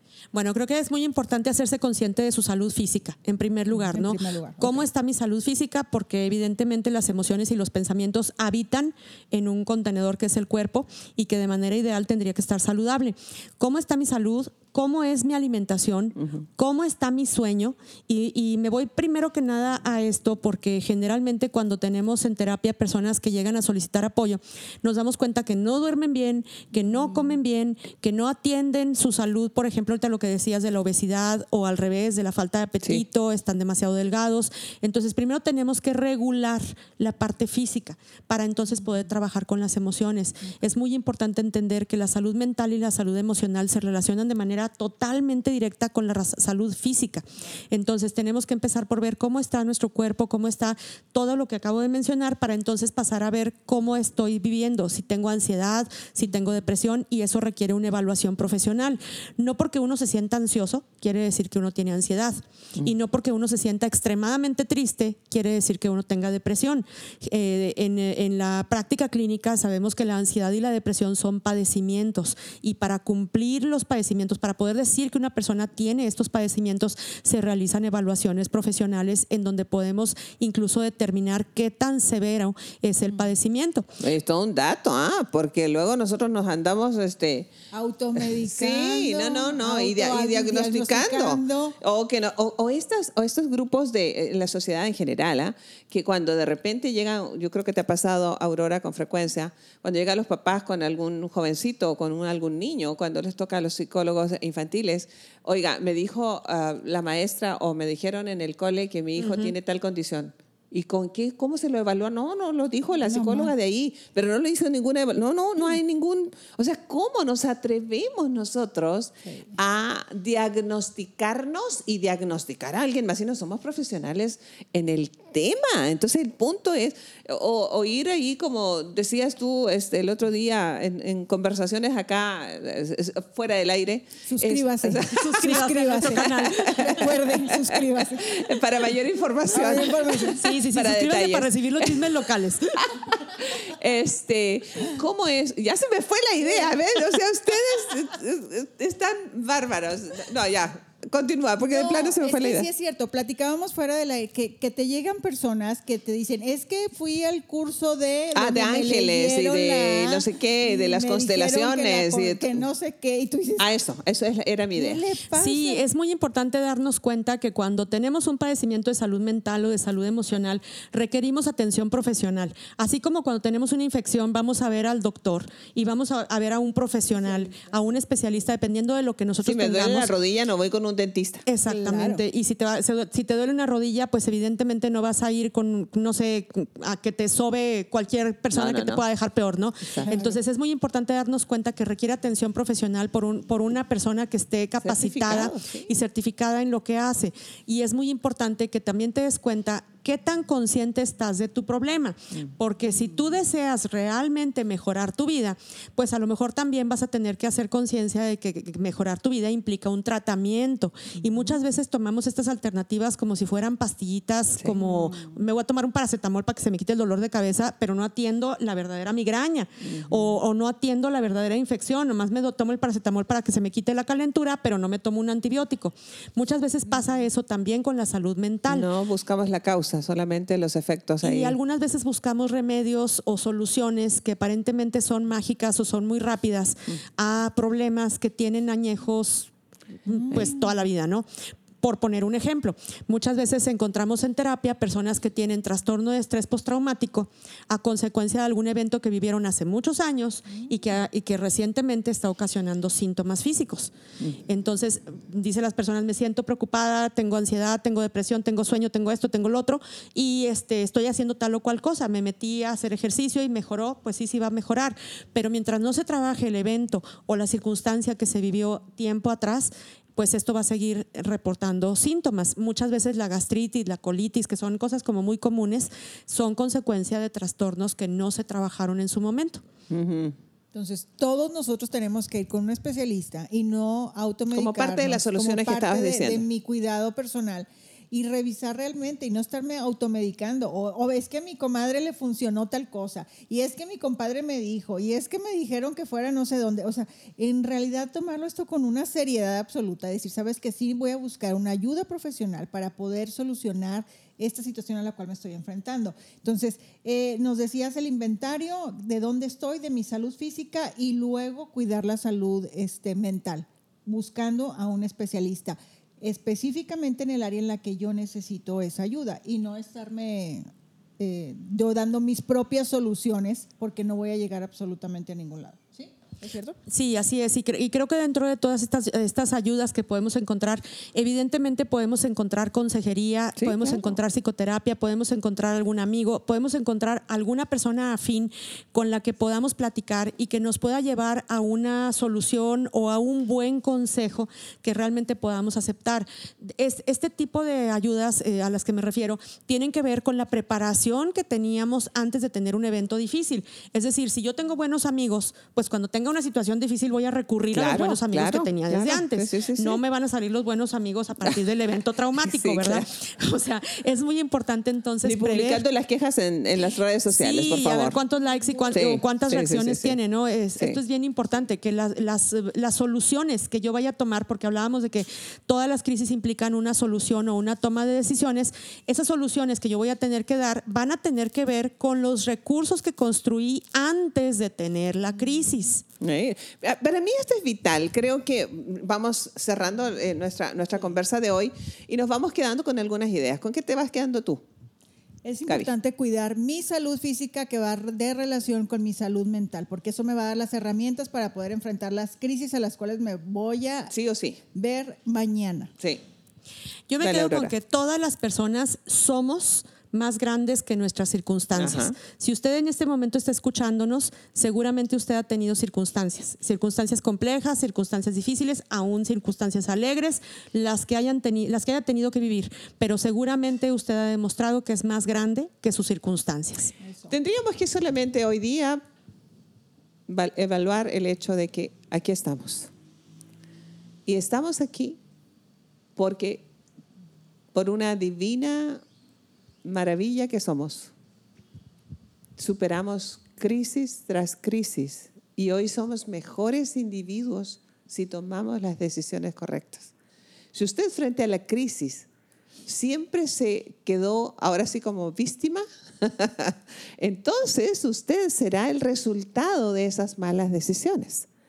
Bueno, creo que es muy importante hacerse consciente de su salud física, en primer lugar, En ¿no? primer lugar, ¿Cómo está mi salud física? Porque evidentemente las emociones y los pensamientos habitan en un contenedor que es el cuerpo y que de manera ideal tendría que estar saludable. ¿Cómo está mi salud? ¿Cómo es mi alimentación? ¿Cómo está mi sueño? Y, y me voy primero que nada a esto porque generalmente cuando tenemos en terapia personas que llegan a solicitar apoyo, nos damos cuenta que no duermen bien, que no comen bien, que no atienden su salud, por ejemplo, ahorita lo que decías de la obesidad o al revés, de la falta de apetito, están demasiado delgados. Entonces, primero tenemos que regular la parte física para entonces poder trabajar con las emociones. Es muy importante entender que la salud mental y la salud emocional se relacionan de manera totalmente directa con la salud física. Entonces, tenemos que empezar por ver cómo está nuestro cuerpo, cómo está todo lo que acabo de mencionar para entonces pasar a ver cómo estoy viviendo, si tengo ansiedad, si tengo depresión y eso requiere una evaluación profesional. No porque uno se sienta ansioso quiere decir que uno tiene ansiedad y no porque uno se sienta extremadamente triste quiere decir que uno tenga depresión. Eh, en, en la práctica clínica sabemos que la ansiedad y la depresión son padecimientos y para cumplir los padecimientos, para poder decir que una persona tiene estos padecimientos, se realizan evaluaciones profesionales en donde podemos incluso determinar qué tan severo es el padecimiento. Es todo un dato, ¿ah? Porque luego nosotros nos andamos, este... Automedicando. Sí, no, no, no, y, dia- y diagnosticando. O, que no- o, o estas, o estos grupos de eh, la sociedad en general, ¿ah? que cuando de repente llegan, yo creo que te ha pasado, Aurora, con frecuencia, cuando llegan los papás con algún jovencito o con un- algún niño, cuando les toca a los psicólogos infantiles, oiga, me dijo ah, la maestra o me dijeron en el cole que mi hijo tiene tal condición. ¿Y con qué? ¿Cómo se lo evaluó? No, no, lo dijo la psicóloga de ahí, pero no le hizo ninguna. No, no, no hay ningún... O sea, ¿cómo nos atrevemos nosotros a diagnosticarnos y diagnosticar a alguien más si no somos profesionales en el tema? Entonces, el punto es, o, o ir ahí, como decías tú este, el otro día en, en conversaciones acá, es- es- fuera del aire. Suscríbase. es- Suscríbase a nuestro canal. Recuerden, suscríbase. para mayor información. Mayor información. Sí, sí, sí, Para suscríbase detalles. para recibir los chismes locales. Este, ¿cómo es? Ya se me fue la idea, ¿ves? O sea, ustedes eh, eh, están bárbaros. No, ya, continúa, porque de No, plano se me fue la idea. Sí, es cierto. Platicábamos fuera de la. Que, que te llegan personas que te dicen: Es que fui al curso de. Ah, de ángeles y de la- no sé qué, de las que la constelaciones con- y de que, no sé qué. Y tú dices: Ah, eso, eso es- era mi ¿Qué idea. le pasa? Sí, es muy importante darnos cuenta que cuando tenemos un padecimiento de salud mental o de salud emocional, requerimos atención profesional. Así como cuando tenemos una infección, vamos a ver al doctor y vamos a, a ver a un profesional, a un especialista, dependiendo de lo que nosotros Si me duele tengamos. la rodilla, no voy con un dentista. Exactamente. Y si te, va- se- si te duele una rodilla, pues evidentemente no vas a ir con, no sé, a que te sobe cualquier persona No, no, que te no. pueda dejar peor, ¿no? Entonces es muy importante darnos cuenta que requiere atención profesional por, un, por una persona que esté capacitada sí. y certificada en lo que hace. Y es muy importante que también te des cuenta qué tan consciente estás de tu problema. Porque si tú deseas realmente mejorar tu vida, pues a lo mejor también vas a tener que hacer conciencia de que mejorar tu vida implica un tratamiento. Y muchas veces tomamos estas alternativas como si fueran pastillitas, como me voy a tomar un paracetamol para que se me quite el dolor de cabeza, pero no atiendo la verdadera migraña o, o no atiendo la verdadera infección, nomás me tomo el paracetamol para que se me quite la calentura, pero no me tomo un antibiótico. Muchas veces pasa eso también con la salud mental. No buscamos la causa, solamente los efectos ahí. Y algunas veces buscamos remedios o soluciones que aparentemente son mágicas o son muy rápidas a problemas que tienen añejos pues toda la vida, ¿no? Por poner un ejemplo, muchas veces encontramos en terapia personas que tienen trastorno de estrés postraumático a consecuencia de algún evento que vivieron hace muchos años y que, y que recientemente está ocasionando síntomas físicos. Entonces, dice las personas, me siento preocupada, tengo ansiedad, tengo depresión, tengo sueño, tengo esto, tengo lo otro, y este, estoy haciendo tal o cual cosa. Me metí a hacer ejercicio y mejoró, pues sí, sí va a mejorar. Pero mientras no se trabaje el evento o la circunstancia que se vivió tiempo atrás, pues esto va a seguir reportando síntomas. Muchas veces la gastritis, la colitis, que son cosas como muy comunes, son consecuencia de trastornos que no se trabajaron en su momento. Entonces, todos nosotros tenemos que ir con un especialista y no automedicarnos. Como parte de las soluciones que como parte estabas de- diciendo. De mi cuidado personal. Y revisar realmente y no estarme automedicando. O, o es que a mi comadre le funcionó tal cosa, y es que mi compadre me dijo, y es que me dijeron que fuera no sé dónde. O sea, en realidad tomarlo esto con una seriedad absoluta, decir, sabes que sí voy a buscar una ayuda profesional para poder solucionar esta situación a la cual me estoy enfrentando. Entonces, eh, nos decías el inventario de dónde estoy, de mi salud física y luego cuidar la salud este, mental, buscando a un especialista específicamente en el área en la que yo necesito esa ayuda y no estarme eh, yo dando mis propias soluciones porque no voy a llegar absolutamente a ningún lado. ¿Es cierto? Sí, así es. Y, creo que dentro de todas estas, estas ayudas que podemos encontrar, evidentemente podemos encontrar consejería, podemos encontrar psicoterapia, podemos encontrar algún amigo, podemos encontrar alguna persona afín con la que podamos platicar y que nos pueda llevar a una solución o a un buen consejo que realmente podamos aceptar. Es, este tipo de ayudas eh, a las que me refiero tienen que ver con la preparación que teníamos antes de tener un evento difícil. Es decir, si yo tengo buenos amigos, pues cuando tenga una situación difícil voy a recurrir a los buenos amigos que tenía desde antes. no me van a salir los buenos amigos a partir del evento traumático, ¿verdad? O sea, es muy importante entonces. Ni publicando las quejas en, en, las redes sociales, por favor. a ver cuántos likes y cuántas reacciones tiene, ¿no? Es, esto es bien importante, que las, las, las soluciones que yo vaya a tomar, porque hablábamos de que todas las crisis implican una solución o una toma de decisiones, esas soluciones que yo voy a tener que dar van a tener que ver con los recursos que construí antes de tener la crisis. Eh, para mí esto es vital. Creo que vamos cerrando eh, nuestra, nuestra conversa de hoy y nos vamos quedando con algunas ideas. ¿Con qué te vas quedando tú? Es importante cuidar mi salud física que va de relación con mi salud mental, porque eso me va a dar las herramientas para poder enfrentar las crisis a las cuales me voy a sí o sí. ver mañana. Sí. Yo me quedo con que todas las personas somos más grandes que nuestras circunstancias. Si usted en este momento está escuchándonos, seguramente usted ha tenido circunstancias, circunstancias complejas, circunstancias difíciles, aún circunstancias alegres, las que, hayan las que haya tenido que vivir, pero seguramente usted ha demostrado que es más grande que sus circunstancias. Tendríamos que solamente hoy día evaluar el hecho de que aquí estamos. Y estamos aquí porque por una divina maravilla que somos. Superamos crisis tras crisis y hoy somos mejores individuos si tomamos las decisiones correctas. Si usted frente a la crisis siempre se quedó ahora sí como víctima, entonces usted será el resultado de esas malas decisiones.